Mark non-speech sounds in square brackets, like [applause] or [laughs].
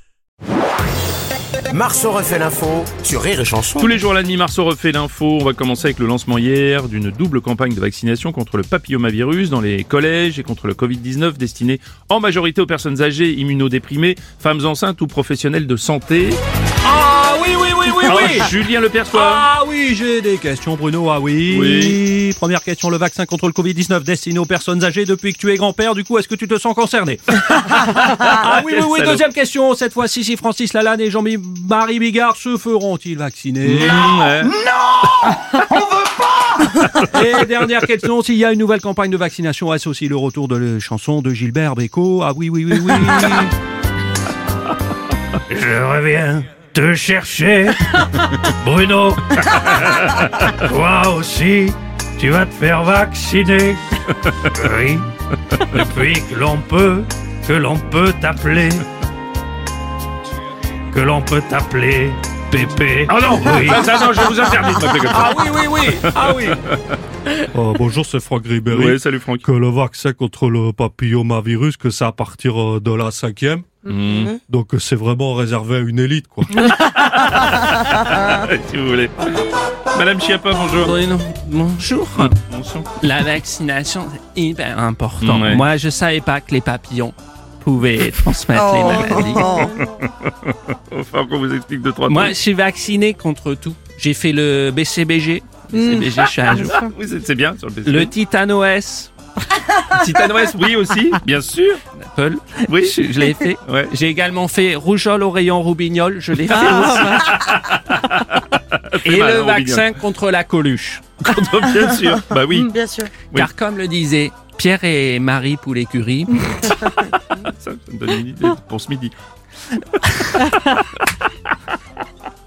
Marceau refait l'info sur Rire et Chanson. Tous les jours à la nuit, Marceau refait l'info. On va commencer avec le lancement hier d'une double campagne de vaccination contre le papillomavirus dans les collèges et contre le Covid-19 destinée en majorité aux personnes âgées, immunodéprimées, femmes enceintes ou professionnelles de santé. Ah oui, oui, oui, oui, Ah, oui Julien Leperçois. Ah oui, j'ai des questions, Bruno, ah oui. Oui. Première question, le vaccin contre le Covid-19 destiné aux personnes âgées depuis que tu es grand-père, du coup, est-ce que tu te sens concerné [laughs] Ah oui, quel oui, oui, salaud. deuxième question, cette fois-ci, si Francis Lalanne et Jean-Marie Bigard se feront-ils vacciner [laughs] Mm, Ah. Ouais. Et dernière question, s'il y a une nouvelle campagne de vaccination, est-ce aussi le retour de la chanson de Gilbert Bécaud Ah oui, oui, oui, [laughs] oui. Je reviens te chercher, Bruno. Toi aussi, tu vas te faire vacciner. Oui, depuis que l'on peut, que l'on peut t'appeler, que l'on peut t'appeler Pépé. Ah non, ah, ça, non, je vous interdis de m'appeler comme ça. Ah oui, oui, oui, ah oui. Euh, bonjour, c'est Franck Ribéry. Ouais, salut Franck. Que le vaccin contre le papillomavirus, que c'est à partir euh, de la cinquième. Mm. Mm. Donc euh, c'est vraiment réservé à une élite, quoi. Si vous voulez. Madame Chiappa, bonjour. Ah, Bruno, bonjour. Bonsoir. La vaccination, c'est hyper important. Ouais. Moi, je savais pas que les papillons pouvaient transmettre les maladies. Enfin, qu'on Oh, vous explique deux, trois Moi, je trucs. suis vacciné contre tout. J'ai fait le BCBG. BCBG, je suis à jour. Ah, Oui, c'est c'est bien sur le PC. Le Titanos Titanos, oui aussi, bien sûr. Apple, Oui. je, je l'ai fait. Ouais. J'ai également fait rougeole au rayon roubignol, je l'ai fait mal, hein, aussi. Et le Roubignol. [laughs] vaccin contre la coluche. Contre, bien sûr. Bah oui, Bien sûr. Oui. Car comme le disaient Pierre et Marie Poulet-Curie, ça, ça me donne une idée pour ce midi.